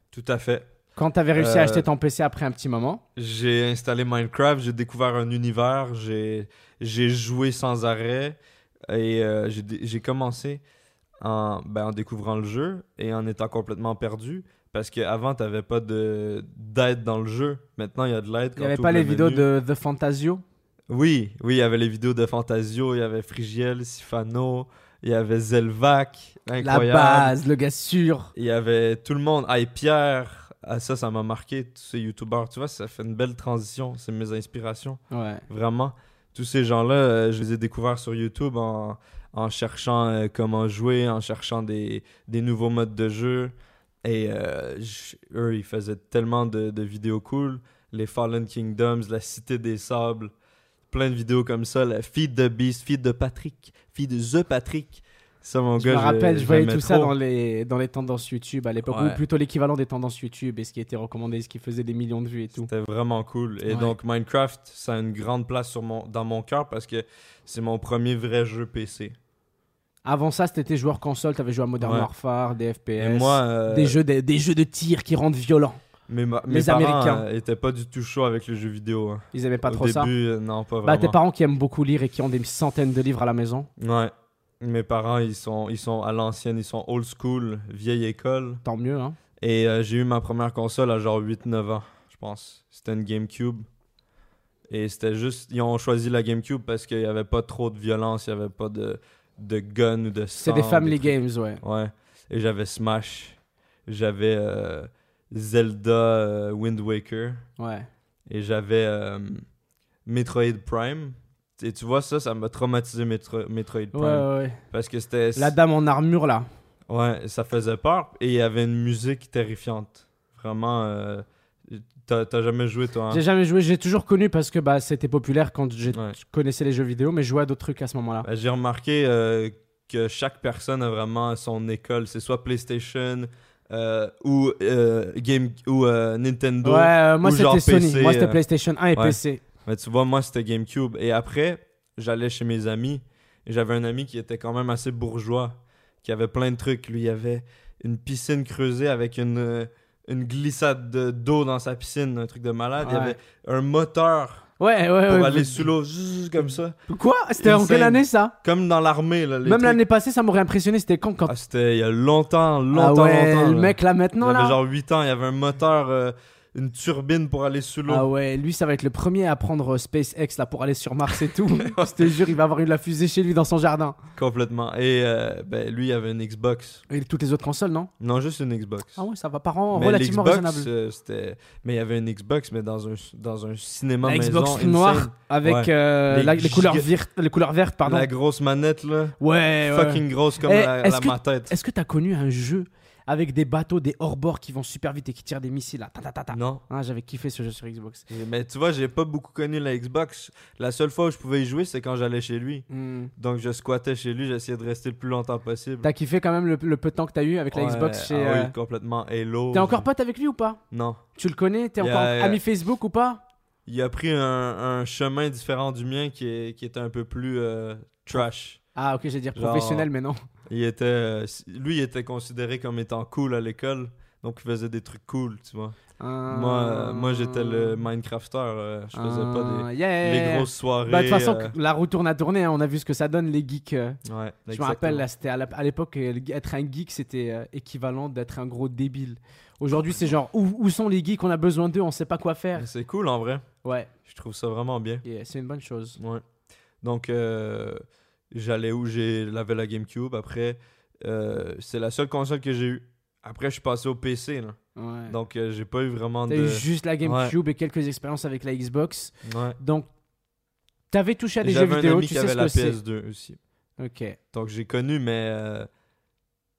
Tout à fait. quand t'avais réussi à Euh, acheter ton PC après un petit moment. J'ai installé Minecraft, j'ai découvert un univers, j'ai j'ai joué sans arrêt et euh, j'ai dé- j'ai commencé en, ben, en découvrant le jeu et en étant complètement perdu parce qu'avant, tu n'avais pas de- d'aide dans le jeu. Maintenant, il y a de l'aide. Il quand n'y avait t'ouvres pas les le vidéos menu. de The Fantasio Oui, oui, il y avait les vidéos de Fantasio, il y avait Frigiel, Sifano, il y avait Zelvac, incroyable. La base, le gars sûr. Il y avait tout le monde. Hey, Pierre, ah, ça, ça m'a marqué, tous ces youtubeurs. Tu vois, ça fait une belle transition. C'est mes inspirations, Ouais. vraiment. Tous ces gens-là, euh, je les ai découverts sur YouTube en, en cherchant euh, comment jouer, en cherchant des, des nouveaux modes de jeu. Et euh, je- eux, ils faisaient tellement de, de vidéos cool. Les Fallen Kingdoms, la Cité des Sables, plein de vidéos comme ça. La Feed the Beast, Feed de Patrick, Feed the Patrick. Ça, mon Je gars, me rappelle, je voyais l'aimais tout ça trop. dans les, dans les tendances YouTube à l'époque, Ouais. ou plutôt l'équivalent des tendances YouTube et ce qui était recommandé, ce qui faisait des millions de vues et tout. C'était vraiment cool. Et Ouais. donc, Minecraft, ça a une grande place sur mon, dans mon cœur parce que c'est mon premier vrai jeu PC. Avant ça, c'était joueur console, t'avais joué à Modern Ouais. Warfare, des FPS, Et moi, euh, des, jeux de, des jeux de tir qui rendent violents. mes, ma- les mes parents Américains. euh, étaient pas du tout chauds avec les jeux vidéo. hein. Ils aimaient pas Au trop début, ça. euh, non, pas Bah, vraiment. tes parents qui aiment beaucoup lire et qui ont des centaines de livres à la maison, Ouais. Mes parents, ils sont, ils sont à l'ancienne, ils sont old school, vieille école. tant mieux. Hein. Et euh, j'ai eu ma première console à genre 8-9 ans, je pense. C'était une GameCube. Et c'était juste. Ils ont choisi la GameCube parce qu'il n'y avait pas trop de violence, il n'y avait pas de, de gun ou de C'est sang. des family trucs games, ouais. Ouais. Et j'avais Smash. J'avais euh, Zelda euh, Wind Waker. ouais. Et j'avais euh, Metroid Prime. Et tu vois, ça, ça m'a traumatisé Metro- Metroid Ouais, Prime. ouais, ouais. Parce que c'était. La dame en armure, là. Ouais, ça faisait peur. Et il y avait une musique terrifiante. Vraiment. euh, T'as t'as jamais joué, toi hein? J'ai jamais joué, j'ai toujours connu parce que bah, c'était populaire quand je Ouais. connaissais les jeux vidéo, mais je jouais à d'autres trucs à ce moment-là. Ben, J'ai remarqué euh, que chaque personne a vraiment son école. C'est soit PlayStation euh, ou, euh, Game, ou euh, Nintendo. Ouais, euh, moi ou genre c'était Sony, PC, moi c'était euh, PlayStation 1 et ouais. PC. Mais tu vois, moi, c'était GameCube. Et après, j'allais chez mes amis. Et j'avais un ami qui était quand même assez bourgeois, qui avait plein de trucs. Lui, il avait une piscine creusée avec une, euh, une glissade de- d'eau dans sa piscine, un truc de malade. Il y Ouais. avait un moteur Ouais, ouais, pour ouais. aller vous- sous l'eau, zzz, comme ça. Quoi C'était en quelle Insane. année ça Comme dans l'armée, là. les Même trucs. l'année passée, ça m'aurait impressionné, c'était quand quand Ah, c'était il y a longtemps, Ah longtemps, ouais, longtemps. le là. mec là maintenant J'avais là. genre 8 ans, il y avait un moteur, euh, une turbine pour aller sous l'eau. Ah ouais, lui ça va être le premier à prendre euh, SpaceX là pour aller sur Mars et tout. je te jure, il va avoir eu de la fusée chez lui dans son jardin. Complètement. Et euh, ben, lui, il avait une Xbox. Et toutes les autres consoles, non Non, juste une Xbox. Ah ouais, ça va par an, mais relativement l'Xbox, raisonnable. euh, c'était... Mais il y avait une Xbox, mais dans un, dans un cinéma La maison. Xbox insane. noire avec Ouais. euh, Les la- les, giga- couleurs vir- les couleurs vertes, pardon. La grosse manette, là. Ouais, ouais. Fucking grosse comme Eh, la, est-ce la- que- ma tête. Est-ce que t'as connu un jeu avec des bateaux, des hors-bords qui vont super vite et qui tirent des missiles là ta, ta, ta, ta. Non. Ah, J'avais kiffé ce jeu sur Xbox. Mais tu vois, j'ai pas beaucoup connu la Xbox. La seule fois où je pouvais y jouer, c'est quand j'allais chez lui. Hmm. Donc je squattais chez lui, j'essayais de rester le plus longtemps possible. T'as kiffé quand même le, le peu de temps que t'as eu avec la Ouais, Xbox chez. ah euh, oui, complètement. Hello. T'es encore pote avec lui ou pas Non. Tu le connais T'es Yeah, encore yeah. ami Facebook ou pas Il a pris un, un chemin différent du mien qui, est, qui était un peu plus euh, trash. Ah, ok, j'allais dire Genre- professionnel, mais non. Il était, euh, si- lui, il était considéré comme étant cool à l'école. Donc, il faisait des trucs cool, tu vois. Moi, euh, moi j'étais Ah. le Minecrafter. euh, je faisais pas des les grosses soirées. Bah, de toute façon, euh, la roue tourne à tourner, hein, on a vu ce que ça donne, les geeks. euh. ouais, Je me exactement. rappelle, là, c'était à la- à l'époque, euh, être un geek, c'était euh, équivalent d'être un gros débile. Aujourd'hui, c'est genre, où, où sont les geeks On a besoin d'eux, on sait pas quoi faire. Mais C'est cool, en vrai. Ouais, Je trouve ça vraiment bien. et c'est une bonne chose. Ouais. Donc, euh, j'allais où j'ai lavé la GameCube. Après, euh, c'est la seule console que j'ai eue. Après, je suis passé au PC. là. Ouais. Donc, euh, j'ai pas eu vraiment T'as de. eu juste la GameCube et quelques expériences avec la Xbox. Ouais. Donc, t'avais touché à des jeux J'avais un vidéo, ami tu qui sais avait ce la que c'est. PS2 aussi. Ok. Donc j'ai connu, mais euh,